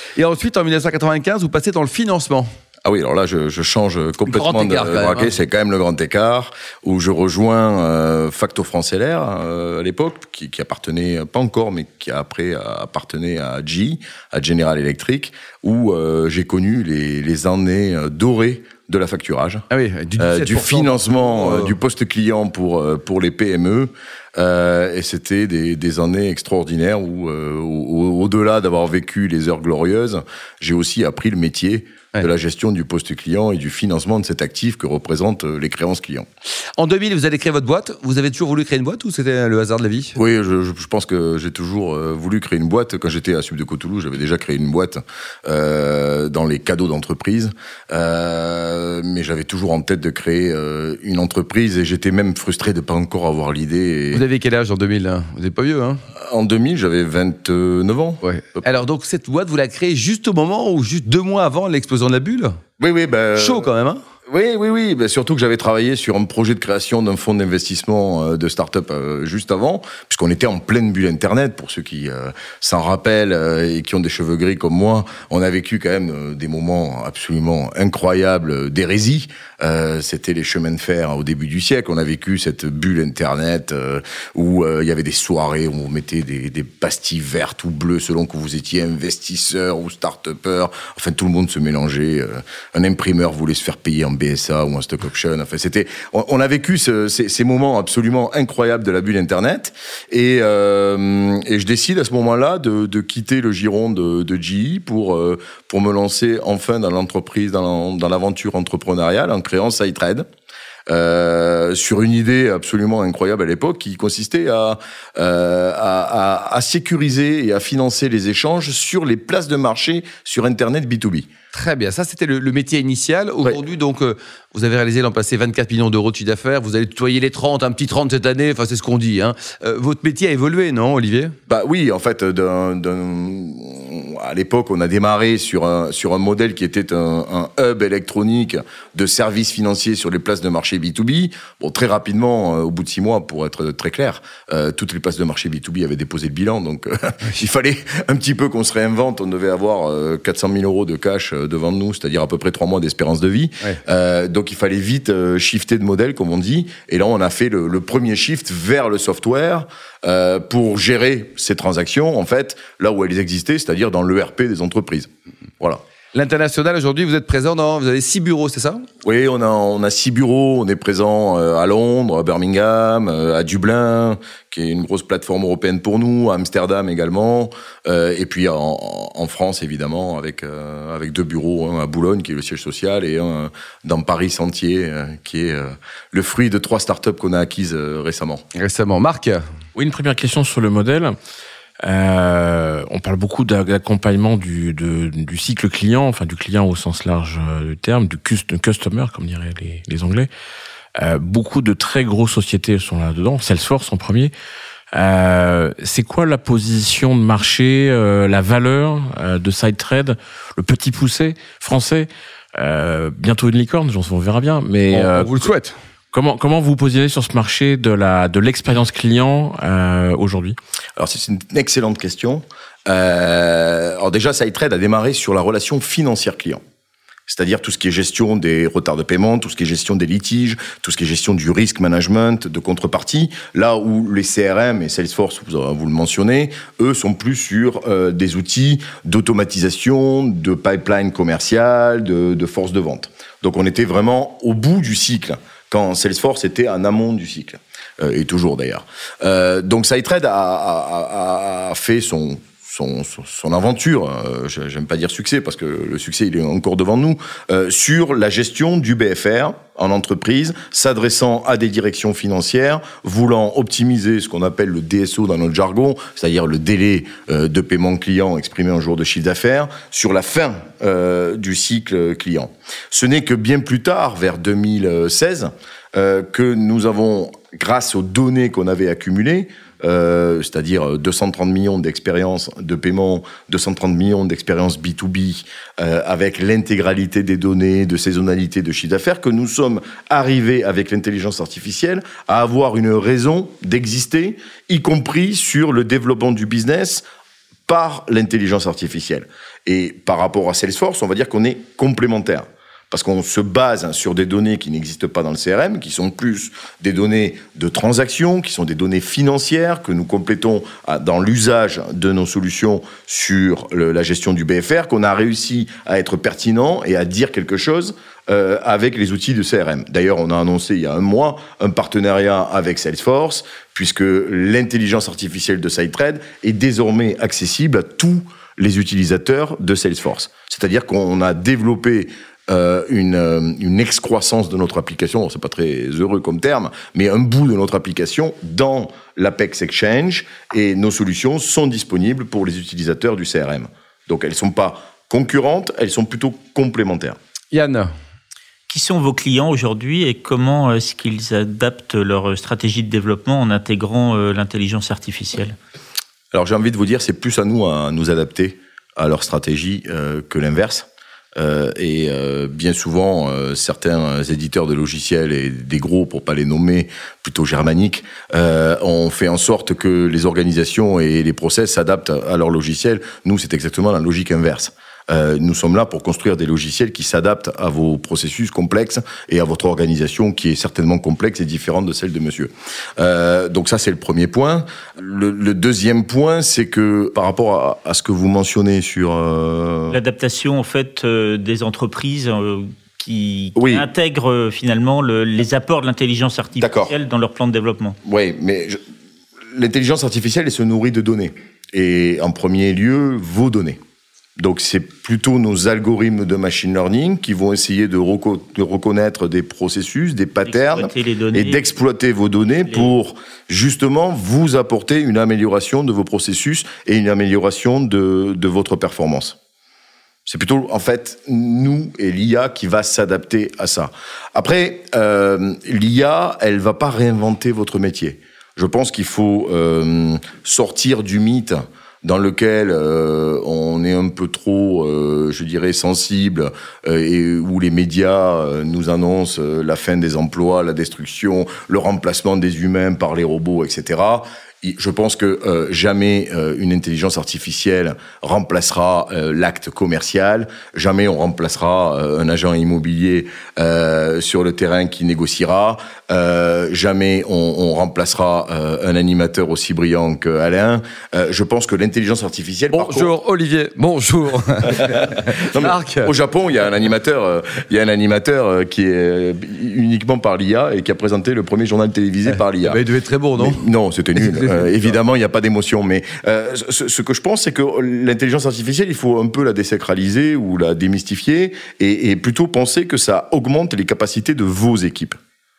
Et ensuite, en 1995, vous passez dans le financement. Ah oui, alors là, je, je change complètement Grand de braquet. hein. C'est quand même le grand écart où je rejoins euh, Facto France LR euh, à l'époque, qui, qui appartenait pas encore, mais qui après appartenait à GE, à General Electric, où euh, j'ai connu les, les années dorées de la facturage. Ah oui, du, Euh, 17%. du financement euh, Euh, du poste client pour pour les PME euh, et c'était des, des années extraordinaires où euh, au- au-delà d'avoir vécu les heures glorieuses j'ai aussi appris le métier Ouais. de la gestion du poste client et du financement de cet actif que représentent euh, les créances clients. En 2000, vous allez créer votre boîte. Vous avez toujours voulu créer une boîte ou c'était le hasard de la vie? Oui, je, je- je pense que j'ai toujours euh, voulu créer une boîte. Quand j'étais à Subdeco Toulouse, j'avais déjà créé une boîte euh, dans les cadeaux d'entreprise, Euh, mais j'avais toujours en tête de créer une entreprise et j'étais même frustré de pas encore avoir l'idée. Vous avez quel âge en 2000 hein? Vous n'êtes pas vieux, hein? En 2000, j'avais 29 ans. Ouais. Alors donc cette boîte, vous la créez juste au moment ou juste deux mois avant l'explosion de la bulle? Oui, oui, ben. Chaud quand même, hein? Oui, oui, oui. Ben, surtout que j'avais travaillé sur un projet de création d'un fonds d'investissement euh, de start-up euh, juste avant, puisqu'on était en pleine bulle Internet. Pour ceux qui euh, s'en rappellent et qui ont des cheveux gris comme moi, on a vécu quand même des moments absolument incroyables d'hérésie. C'était les chemins de fer au début du siècle. On a vécu cette bulle Internet où il y avait des soirées où on mettait des, pastilles vertes ou bleues selon que vous étiez investisseur ou start-upper. Enfin, tout le monde se mélangeait. un imprimeur voulait se faire payer en BSA ou en stock option. Enfin, c'était. On, a vécu ce- ces, moments absolument incroyables de la bulle Internet. Et, euh, je décide à ce moment-là de, quitter le giron de, de GE pour euh, pour me lancer enfin dans l'entreprise, dans, l'aventure entrepreneuriale en créant SideTrade. Euh, sur une idée absolument incroyable à l'époque qui consistait à, à, à sécuriser et à financer les échanges sur les places de marché sur Internet B2B. Très bien, ça c'était le, le métier initial. Aujourd'hui, donc, euh, vous avez réalisé l'an passé 24 millions d'euros de chiffre d'affaires, vous allez tutoyer les 30, un petit 30 cette année, enfin c'est ce qu'on dit. Hein. Euh, votre métier a évolué, non, Olivier? Bah oui, en fait, d'un- à l'époque, on a démarré sur un sur un modèle qui était un, un hub électronique de services financiers sur les places de marché B2B. Bon, très rapidement, euh, au bout de six mois, pour être très clair, euh, toutes les places de marché B2B avaient déposé le bilan, donc euh, il fallait un petit peu qu'on se réinvente. On devait avoir euh, 400 000 euros de cash euh, devant nous, c'est-à-dire à peu près trois mois d'espérance de vie. Ouais. Euh, donc il fallait vite euh, shifter de modèle, comme on dit. Et là, on a fait le, le premier shift vers le software euh, pour gérer ces transactions, en fait, là où elles existaient, c'est-à-dire dans l'ERP des entreprises. Voilà. L'international, aujourd'hui, vous êtes présent dans. Vous avez six bureaux, c'est ça? Oui, on a, on a six bureaux. On est présent euh, à Londres, à Birmingham, euh, à Dublin, qui est une grosse plateforme européenne pour nous, à Amsterdam également, euh, et puis en, en France évidemment avec euh, avec deux bureaux, un à Boulogne qui est le siège social et un dans Paris Sentier euh, qui est euh, le fruit de trois startups qu'on a acquises récemment. Récemment. Marc? Oui, une première question sur le modèle. Euh, on parle beaucoup d'a- d'accompagnement du, de- du cycle client, enfin du client au sens large euh, du terme, du cust- customer, comme diraient les, les Anglais. Euh, beaucoup de très grosses sociétés sont là-dedans, Salesforce en premier. Euh, c'est quoi la position de marché, euh, la valeur euh, de SideTrade, le petit poussé français? Euh, Bientôt une licorne, on verra bien. Mais on, on vous le souhaite. Comment comment vous positionnez sur ce marché de la de l'expérience client euh, aujourd'hui? Alors c'est une excellente question. Euh, alors déjà, SideTrade a démarré sur la relation financière client. c'est-à-dire tout ce qui est gestion des retards de paiement, tout ce qui est gestion des litiges, tout ce qui est gestion du risk management, de contrepartie, là où les CRM et Salesforce, vous, vous le mentionnez, eux sont plus sur euh, des outils d'automatisation, de pipeline commercial, de, de force de vente. Donc on était vraiment au bout du cycle, quand Salesforce était en amont du cycle. Euh, et toujours d'ailleurs. Euh, donc SiteTrade a, fait son, son, son, aventure, euh, j'aime pas dire succès parce que le succès il est encore devant nous, euh, sur la gestion du BFR en entreprise, s'adressant à des directions financières, voulant optimiser ce qu'on appelle le DSO dans notre jargon, c'est-à-dire le délai de paiement client exprimé en jour de chiffre d'affaires, sur la fin du cycle client. Ce n'est que bien plus tard, vers 2016, euh, que nous avons, grâce aux données qu'on avait accumulées, euh, c'est-à-dire 230 millions d'expériences de paiement, 230 millions d'expériences B2B, euh, avec l'intégralité des données, de saisonnalité, de chiffre d'affaires, que nous sommes arrivés avec l'intelligence artificielle à avoir une raison d'exister, y compris sur le développement du business par l'intelligence artificielle. Et par rapport à Salesforce, on va dire qu'on est complémentaires parce qu'on se base sur des données qui n'existent pas dans le CRM, qui sont plus des données de transactions, qui sont des données financières que nous complétons dans l'usage de nos solutions sur la gestion du BFR, qu'on a réussi à être pertinent et à dire quelque chose euh, avec les outils de CRM. D'ailleurs, on a annoncé il y a un mois un partenariat avec Salesforce, puisque l'intelligence artificielle de SiteTrade est désormais accessible à tous les utilisateurs de Salesforce. C'est-à-dire qu'on a développé euh, une, euh, une excroissance de notre application, c'est pas très heureux comme terme, mais un bout de notre application dans l'Apex Exchange et nos solutions sont disponibles pour les utilisateurs du CRM. Donc elles sont pas concurrentes, elles sont plutôt complémentaires. Yann qui sont vos clients aujourd'hui et comment est-ce qu'ils adaptent leur stratégie de développement en intégrant euh, l'intelligence artificielle? Alors j'ai envie de vous dire, c'est plus à nous à nous adapter à leur stratégie euh, que l'inverse. Euh, et euh, bien souvent, euh, certains éditeurs de logiciels et des gros, pour pas les nommer, plutôt germaniques, ont fait en sorte que les organisations et les process s'adaptent à leur logiciel. Nous, c'est exactement la logique inverse. Euh, nous sommes là pour construire des logiciels qui s'adaptent à vos processus complexes et à votre organisation qui est certainement complexe et différente de celle de monsieur. Euh, donc ça, c'est le premier point. Le, le deuxième point, c'est que par rapport à, à, ce que vous mentionnez sur... Euh... L'adaptation, en fait, des entreprises qui, qui oui. intègrent finalement le, les apports de l'intelligence artificielle dans leur plan de développement. Oui, mais je... l'intelligence artificielle, elle se nourrit de données. Et en premier lieu, vos données. Donc c'est plutôt nos algorithmes de machine learning qui vont essayer de, reco de reconnaître des processus, des patterns et d'exploiter vos données les... pour justement vous apporter une amélioration de vos processus et une amélioration de, de votre performance. C'est plutôt en fait nous et l'IA qui va s'adapter à ça. Après, euh, l'IA, elle va pas réinventer votre métier. Je pense qu'il faut euh, sortir du mythe dans lequel euh, on est un peu trop, euh, je dirais, sensible euh, et où les médias nous annoncent la fin des emplois, la destruction, le remplacement des humains par les robots, etc je pense que jamais une intelligence artificielle remplacera l'acte commercial, jamais on remplacera un agent immobilier sur le terrain qui négociera, euh, jamais on, on remplacera un animateur aussi brillant que Alain. je pense que l'intelligence artificielle. Bonjour contre... Olivier. Bonjour. non, Marc. Au Japon, il y a un animateur, il y a un animateur qui est uniquement par l'IA et qui a présenté le premier journal télévisé par l'IA. il devait être très bon, non Mais, Non, c'était nul. Euh, évidemment, il n'y a pas d'émotion, mais euh, ce, ce, que je pense, c'est que l'intelligence artificielle, il faut un peu la désacraliser ou la démystifier et, et plutôt penser que ça augmente les capacités de vos équipes.